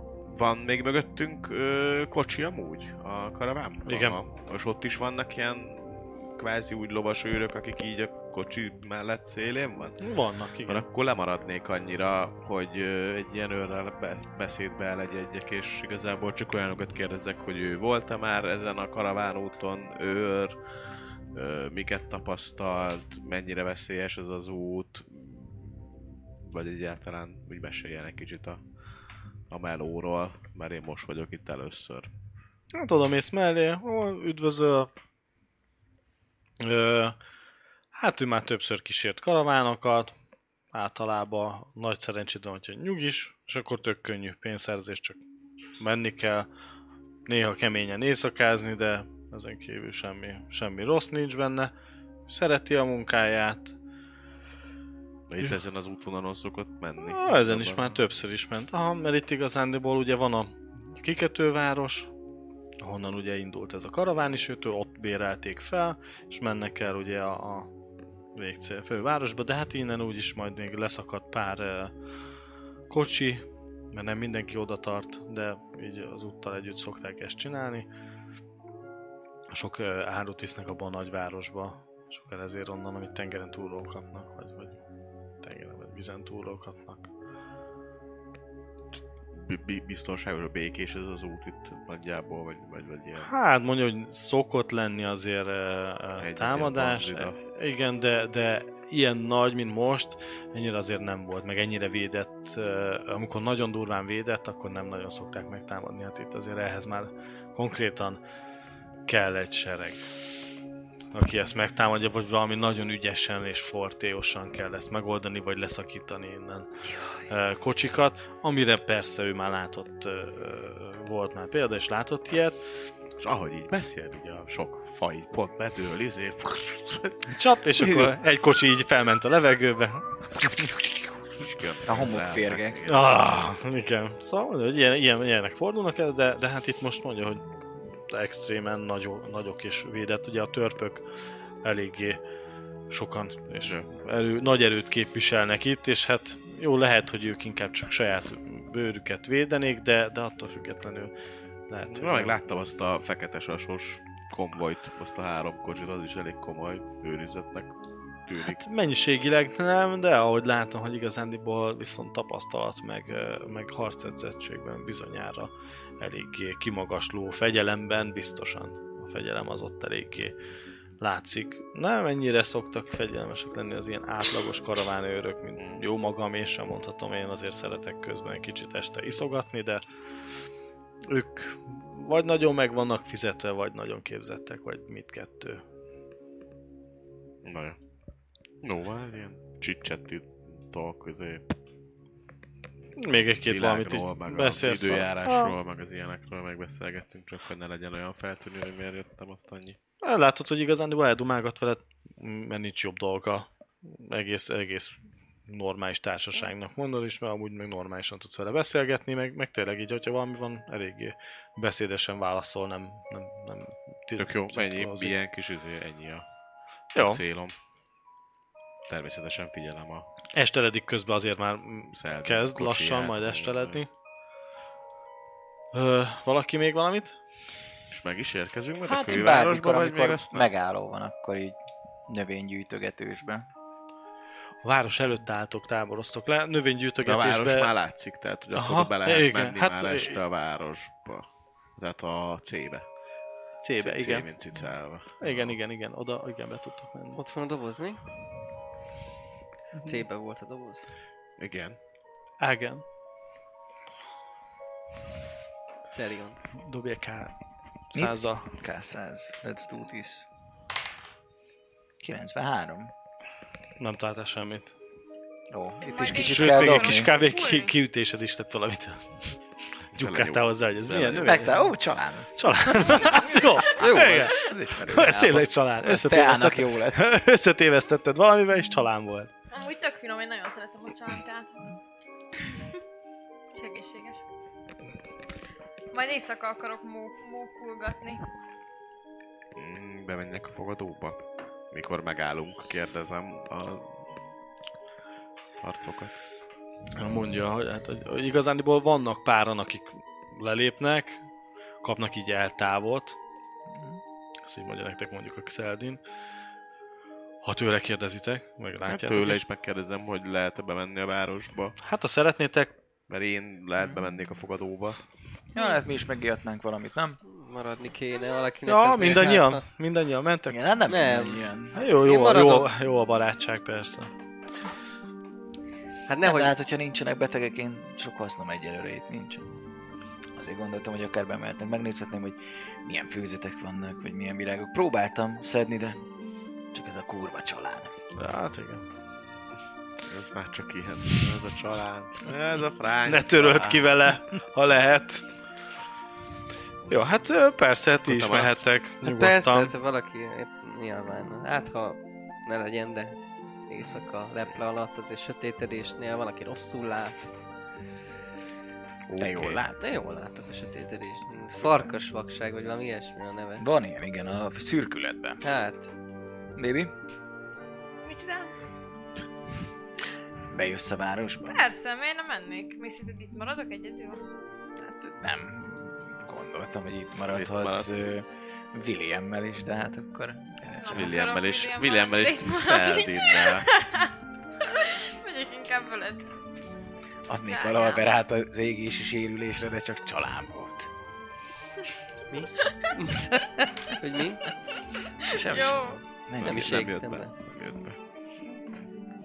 Van még mögöttünk ö, kocsi amúgy? A karaván? Igen. Aha. És ott is vannak ilyen kvázi úgy lovasőrök, akik így a kocsi mellett szélén van? Vannak, Mert igen. akkor lemaradnék annyira, hogy ö, egy ilyen őrrel be- beszédbe elegyedjek, és igazából csak olyanokat kérdezek, hogy ő volt-e már ezen a karavánúton őr, ö, miket tapasztalt, mennyire veszélyes ez az út, vagy egyáltalán úgy meséljen egy kicsit a, a melóról, mert én most vagyok itt először. Hát oda mész mellé, ó, üdvözöl. Ö, hát ő már többször kísért karavánokat, általában nagy szerencsét van, hogyha nyugis, és akkor tök könnyű pénzszerzés, csak menni kell. Néha keményen éjszakázni, de ezen kívül semmi, semmi rossz nincs benne. Szereti a munkáját, Itt ezen az útvonalon szokott menni. Ah, ezen is már többször is ment. Aha, mert itt igazándiból ugye van a kiketőváros, ahonnan ugye indult ez a karaván is, őtől ott bérelték fel, és mennek el ugye a, a végcél fővárosba, de hát innen úgyis majd még leszakadt pár uh, kocsi, mert nem mindenki oda tart, de így az úttal együtt szokták ezt csinálni. Sok uh, árut visznek abban a nagyvárosba, sokan ezért onnan, amit tengeren túlról kapnak, vagy, vagy tengeren, vagy vizen túlról kapnak. B- b- biztonságos, békés ez az út itt nagyjából, vagy, vagy, vagy ilyen. Hát mondja, hogy szokott lenni azért ö, ö, Egy- támadás. egy bandida. E, Igen, de, de ilyen nagy, mint most, ennyire azért nem volt, meg ennyire védett, ö, amikor nagyon durván védett, akkor nem nagyon szokták megtámadni, hát itt azért ehhez már konkrétan kell egy sereg, aki ezt megtámadja, vagy valami nagyon ügyesen és fortéosan kell ezt megoldani, vagy leszakítani innen ö, kocsikat, amire persze ő már látott, ö, ö, volt már példa, és látott ilyet, És ahogy így beszél, ugye a sok faj pont betől, izé, Csap, és akkor egy kocsi így felment a levegőbe. A homokférgek. Ah, igen. Szóval mondja, hogy ilyen, ilyen, ilyenek fordulnak el, de, de hát itt most mondja, hogy extrémen nagyok, nagyok és védett. Ugye a törpök eléggé sokan és erő, nagy erőt képviselnek itt, és hát jó lehet, hogy ők inkább csak saját bőrüket védenék, de, de attól függetlenül lehet. Na, meg láttam azt a fekete sasos konvojt, azt a három kocsit, az is elég komoly őrizetnek tűnik. Hát mennyiségileg nem, de ahogy látom, hogy igazándiból viszont tapasztalat meg, ö, meg harcedzettségben bizonyára eléggé kimagasló fegyelemben biztosan. A fegyelem az ott eléggé látszik. Nem ennyire szoktak fegyelmesek lenni az ilyen átlagos karavánőrök, mint jó magam, én sem mondhatom, én azért szeretek közben egy kicsit este iszogatni, de ők vagy nagyon meg vannak fizetve, vagy nagyon képzettek, vagy mit kettő. Na jó. No, már ilyen csicsetti talk, közé. Még egy-két valamit így meg beszélsz. az időjárásról, meg az ilyenekről megbeszélgettünk, csak hogy ne legyen olyan feltűnő, hogy miért jöttem azt annyi. Hát Látod, hogy igazán eldumálgat veled, mert nincs jobb dolga. Egész, egész normális társaságnak mondod is, mert amúgy meg normálisan tudsz vele beszélgetni, meg, meg tényleg így, hogyha valami van, eléggé beszédesen válaszol, nem... nem, nem Tök jó, nem ennyi, titkolózik. ilyen kis izé, ennyi a Jó, célom. Természetesen figyelem a esteledik közben azért már szeld. kezd kocsiját, lassan majd meg- esteledni. Ö, valaki még valamit? És meg is érkezünk, mert Hát a én kővárosba bármikor, vagy még amikor azt meg... megálló van, akkor így növénygyűjtögetősben. A város előtt álltok, táboroztok le, De a város már növénygyűjtögetésbe... látszik, tehát hogy Aha, akkor be lehet igen, menni hát- hát, már este a városba. Tehát a C-be. C-be, C- C, igen. mint cicálva. Igen, igen, igen, oda, igen, be tudtok menni. Ott van a doboz, mi? C-ben volt a doboz. Igen. Ágen, Celion. dobj egy K száza. K100, let's do this. 93. Nem találtál semmit. Jó, itt Majd is én- kicsit Sőt, kell még egy dobni. kis kár- kb. Ki, kiütésed is lett valamit. Gyukkáltál hozzá, hogy ez milyen Belenyúl. növény. Megtalál, ó, család. Család. Ez jó. Jó Igen. az. Ez ismerős. Ez tényleg család. Ez teának Összetévesztetted, jó lett. összetévesztetted valamivel, és család volt. Amúgy tök finom, én nagyon szeretem a csántát. És egészséges. Majd éjszaka akarok mó- mókulgatni. Mm, Bemenjek a fogadóba? Mikor megállunk, kérdezem a Hát arcokat. Mondja, hogy, hát, hogy- hogy igazándiból vannak páran, akik lelépnek, kapnak így eltávot. Ezt így mondja nektek mondjuk a Xeldin. Ha tőle kérdezitek, meg Hát látjátok tőle is. is megkérdezem, hogy lehet-e bemenni a városba. Hát ha szeretnétek, Mert én lehet bemennék a fogadóba. Jó, hát mi is megijedtnünk valamit, nem? Maradni kéne valakinek. ja, azért mindannyian, hátra. mindannyian mentek. Hát, Igen, hát nem, Nem. nem. ilyen. Hát jó, Én jó, a- jó, maradok. jó a barátság persze. Hát Nehogy... nehogy. De hát, hogyha nincsenek betegek, én sok hasznom egyelőre itt nincs. Azért gondoltam, hogy akár bemehetnek, megnézhetném, hogy milyen főzetek vannak, vagy milyen virágok. Próbáltam szedni, de csak ez a kurva család. De Hát igen. Ez már csak ilyen. Ez a család. Ez a Hát, frány. Ne töröld ki vele, ha lehet. Jó, hát ö, persze, ti is Mondtam, mehettek, Hát persze, nyugodtan. te valaki nyilván. Hát ha ne legyen, de éjszaka leple alatt, azért sötétedésnél van, aki rosszul lát. Te jól látsz. De jól látok a sötétedés. Farkasvakság, vagy valami ilyesmi a neve. Van ilyen, igen, a szürkületben. Hát, Baby, Micsoda? bejössz a városba? Persze, miért nem mennék? Mi szerinted itt maradok egyedül? Nem. Gondoltam, hogy itt Itt maradhatsz maradsz. ö, Williammel is, de hát akkor... Nem Williammel akarok és, Williammel Williammel és együtt maradni. Szeldinnel. Megyek inkább veled. Adnék Drágám. valaverát az égési sérülésre, de csak csalámot. mi? Hát, hogy mi? Semmi. Jó. Nem is nem jött égtem be. be. Nem jött be.